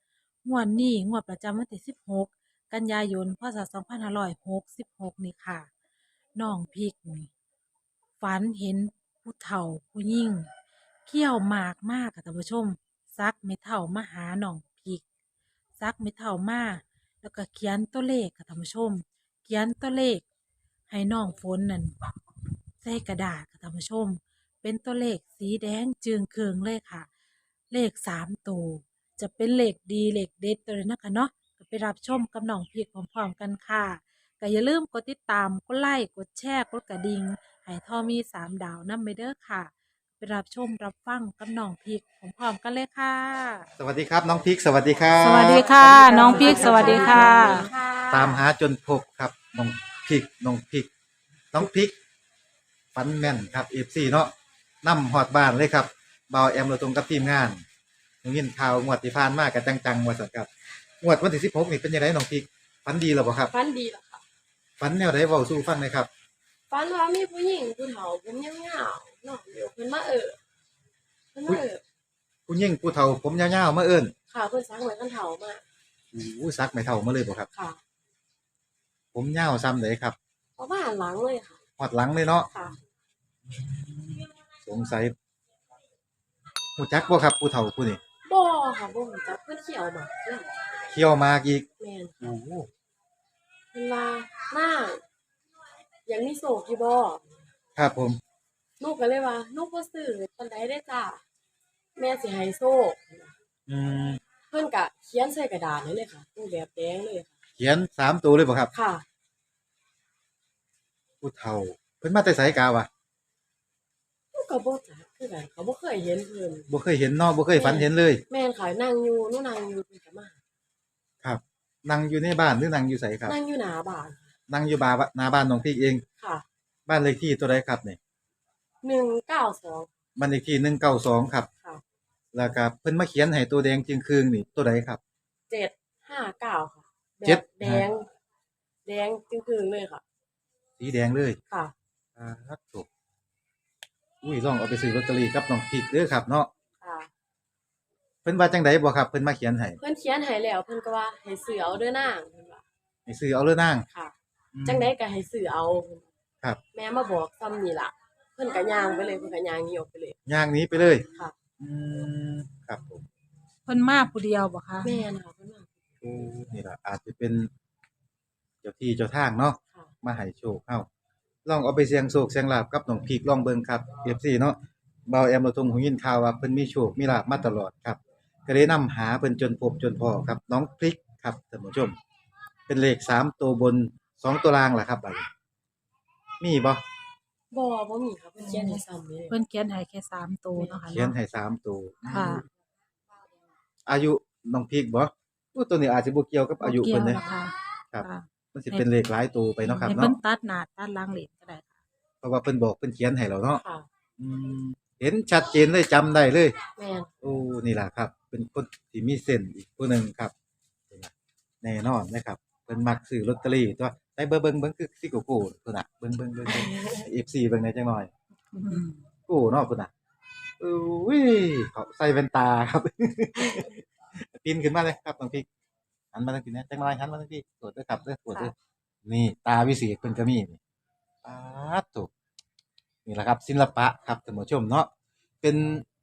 งวดนี้งวดประจำวันที่16กันยายนพศ2566นี่ค่ะน้องพริกนี่ฝันเห็นผู้เฒ่าผู้ยิ่งเขี้ยวหมากมากค่ะท่านผู้ชมซักไม่เท่ามาหาน้องพริกซักไม่เท่ามาแล้วก็เขียนตัวเลขค่ะท่านผู้ชม เขียนตัวเลข ให้น้องฝนนั่นใส่กระดาษค่ะท่านผู้ชม เป็นตัวเลขสีแดงจึงเคืองเลยค่ะ เลขสามตัวจะเป็นเลขดีเลขเด็ดตัวเลยนะคะเนาะก็ไปรับชมกับน้องพีกพร้อมๆกันค่ะก็อย่าลืมกดติดตามกดไลค์กดแชร์กดกระดิ่งให้ทอมีสามดาวนั่ไปเด้อค่ะ รับชมรับฟังกับน้องพีกพร้อมๆกันเลยค่ะ สวัสดีครับน้องพริกสวัสดีครับสวัสดีค่ะ น้องพีกสวัสดีค่ะ ตามหาจนพบครับน้องพริกน้องพริกน้องพริกฟันแม่นครับเอฟซีเนาะนํหอดบ้านเลยครับเบาวแอมเราตรงกับทีมงานหนูยินข่าวงวดที่ผ่านมากันจังๆว่าสักครับงวดวันที่สิบหกนี่เป็นยังไงน้องพริกฟันดีหรือเปล่าครับฟันดีเหรอค่ะฟันแนวไหนเบาสู้ฟังหน่อยครับฟันว่ามีผู้หญิงผู้เฒ่าผมยาวๆ เนาะเดี๋ยวเพิ่นมาเออเพิ่นมาเออผู้ยิ่งผู้เฒ่าผมยาวๆมาเอิ้นค่ะเพิ่นสังไว้กันเฒ่ามาอู้ซักไม่เท่ามาเลยบ่ครับ ค่ะ ผมยาวซ้ำเลยครับเพราะว่าหลังเลยค่ะหอดหลังเลยเนาะค่ะสงสัยหูจักบ่ครับผู้เฒ่าผู้นี่บ่ค่ะบ่รู้จักเพิ่นเขียวมาเรื่องเคี่ยวมากอีกแม่นโอ้โหเพิ่นว่าน้างยังมีโศกอยู่บ่ครับผม ลูกก็เลยว่าลูกบ่ซื้อปานใดได้จ้าแม่สิให้โซกอืมเพิ่นก็เขียนใส่กระดาษเลยเลยค่ะรูปแบบแดงเลยค่ะเขียนสามตัวเลยบ่ครับ ค่ะผู้เฒ่า เพิ่นมาแต่ไสกาวะลูกก็บ่จักคือกันเขาบ่เคยเห็นเพิ่น บ่เคยเห็นเนาะบ่เคยฝันเห็นเลย แม่นค่ะนั่งอยู่หนูนั่งอยู่เพิ่นก็มาครับนั่งอยู่ในบ้านหรือนั่งอยู่ไสครับ นั่งอยู่หน้าบ้านนั่งอยู่บาหน้าบ้านน้องพี่เอง ค่ะ บ้านเลขที่ตัวใดครับนี่ หนึ่งเก้าสองบ้านเลขที่192ครับ ค่ะแล้วก็เพิ่นมาเขียนให้ตัวแดงจึงคืงนี่ตัวใดครับ เจ็ดห้าเก้าค่ะแบเจ็ดบแดง แดงจึงคืนเลยค่ะ สีแดงเลยค่ะอ่าครับถูกอุ้ยลองเอาไปซื้อลอตเตอรี่กับน้องพี่เด้อครับเนาะค่ะ เพิ่นว่าจังไดบ่ครับ เพิ่นมาเขียนให้เพื่อนเขียนให้แล้วเพื่อนก็ว่าให้ซื้อเอาเด้อนางเพิ่นว่าให้ซื้อเอาเลยนางค่ะ อืม จังได้ก็ให้ซื้อเอาเพิ่นว่าครับ แม่มาบอกซ้ำนี่ล่ะเพื่อนก็ย่างไปเลยเพื่อนก็ย่างหนี้ออกไปเลย ย่างหนี้ไปเลยค่ะ อืมครับผมเพิ่นมาผู้เดียวบ่คะแม่นะคะเพื่อนมาโอ้นี่ล่ะอาจจะเป็น เจ้าที่เจ้าทางเนาะค่ะ มาให้โชคเฮาลองเอาไปเสี่ยงโชคเสี่ยงลาบกับน้องพีกลองเบิ่งครับ FC เนาะเบาแอมเราทงหูยินข่าวว่าเพิ่นมีโชคมีลาบมาตลอดครับ ก็เลยนำหาเพิ่นจนพบจนพอครับ น้องพริกครับท่านผู้ชม เป็นเลขสามตัวบนสองตัวล่างล่ะครับบัดนี้มีบ่ บ่บ่มีค่ะเพื่อนเขียนให้ซ้ำนี่เลยเพิ่นเขียนให้แค่สามตัวเนาะค่ะเขียนเนาะให้สามตัว ค่ะ อายุน้องพริกบ่อู้ตัวนี้อาจจะบ่เกี่ยวกับอายุเกี่ยเพิ่วนเด้นะคะครับค่ะมันสิเป็นเลขหลายตัวไปเนาะครับให้เนาะเพิ่นตัดหน้าตัดหลังเหรียญก็ได้ค่ะเพราะว่าเพิ่นบอกเพิ่นเขียนให้เราเนาะค่ะ อืมเห็นชัดเจนเลยจำได้เลย แม่นโอ้นี่ล่ะครับ เป็นคนที่มีเส้นอีกผู้หนึ่งครับนี่ล่ะแน่นอนนะครับเพิ่นมักซื้อลอตเตอรี่ตัว ได้เบิ่งเบิ่งเบิ่งคือสิโกโก้พุ่นน่ะเบิ่งเบิ่งเบิ่งเบิ่ง FC เบิ่งได้จังหน่อยอืมโอ้เนาะพุ่นน่ะอุ้ยเขาใส่แว่นตาครับปีนขึ้นมาเลยครับน้องพี่หันมาทางพี่นะจังหน่อยหันมาทางพี่ตรวจด้วยครับเด้อตรวจด้วยนี่ตาวิเศษเพิ่นก็มีนี่ปาดถูกนี่แหละครับ ศิลปะครับท่านผู้ชมเนาะเป็น